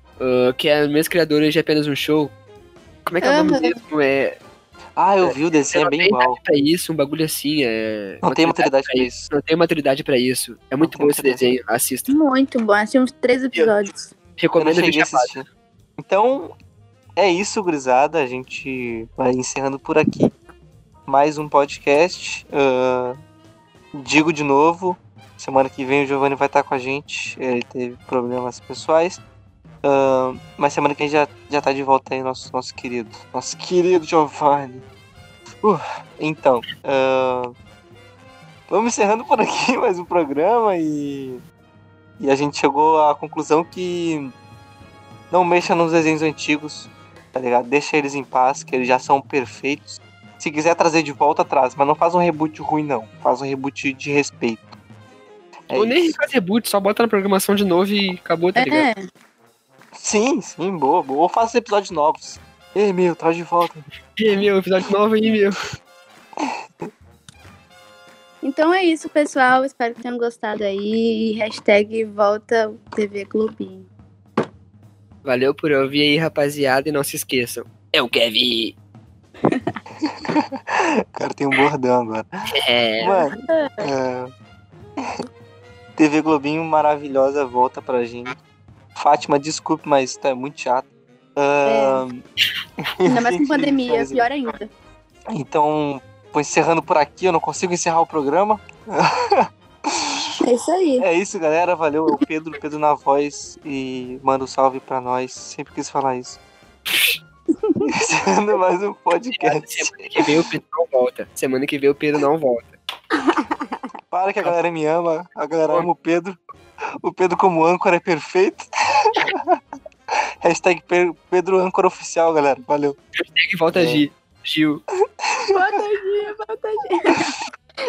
ah, que é o mesmo criador de apenas um show. Como é que é o nome Aham. mesmo? É, Ah, eu vi o desenho, é ela bem tem igual. pra isso, um bagulho assim. É, Não tem maturidade pra pra isso. Não tem maturidade pra isso. É muito tem bom esse maturidade. desenho, assista. Muito bom. Assim, uns três episódios. Eu não Recomendo cheguei vídeo a assistir. Então, é isso, gurizada. A gente vai encerrando por aqui. Mais um podcast. Ahn, digo de novo, semana que vem o Giovanni vai estar com a gente. Ele teve problemas pessoais. Ahn, mas semana que vem já, já tá de volta aí nosso, nosso querido. Nosso querido Giovanni. Uh, então, ahn, vamos encerrando por aqui mais um programa e, e a gente chegou à conclusão que não mexa nos desenhos antigos, tá ligado? Deixa eles em paz, que eles já são perfeitos. Se quiser trazer de volta, traz, mas não faz um reboot ruim, não. Faz um reboot de respeito. É Ou nem isso. faz reboot, só bota na programação de novo e acabou, tá ligado? É, Sim, sim, boa, boa. Ou faz episódios novos. Ei, meu, traz de volta. E é meu, episódio novo aí, meu. Então é isso, pessoal. Espero que tenham gostado aí. E hashtag volta o TV Globinho. Valeu por ouvir aí, rapaziada, e não se esqueçam. É Eu quero vir. O cara tem um bordão agora. É. Mano, é. TV Globinho maravilhosa volta pra gente. Fátima, desculpe, mas tu é muito chato. Ahn, É. Ainda mais com pandemia, Mas- pior ainda. Então, vou encerrando por aqui. Eu não consigo encerrar o programa. É isso aí. É isso, galera. Valeu, é o Pedro, Pedro na voz. E manda um salve pra nós. Sempre quis falar isso. Encerrando mais um podcast. Semana que vem o Pedro não volta. Semana que vem o Pedro não volta. Para que a galera me ama. A galera ama o Pedro. O Pedro como âncora é perfeito. Hashtag Pe- Pedro âncora oficial, galera. Valeu. Tem que volta É. Gil. Gil.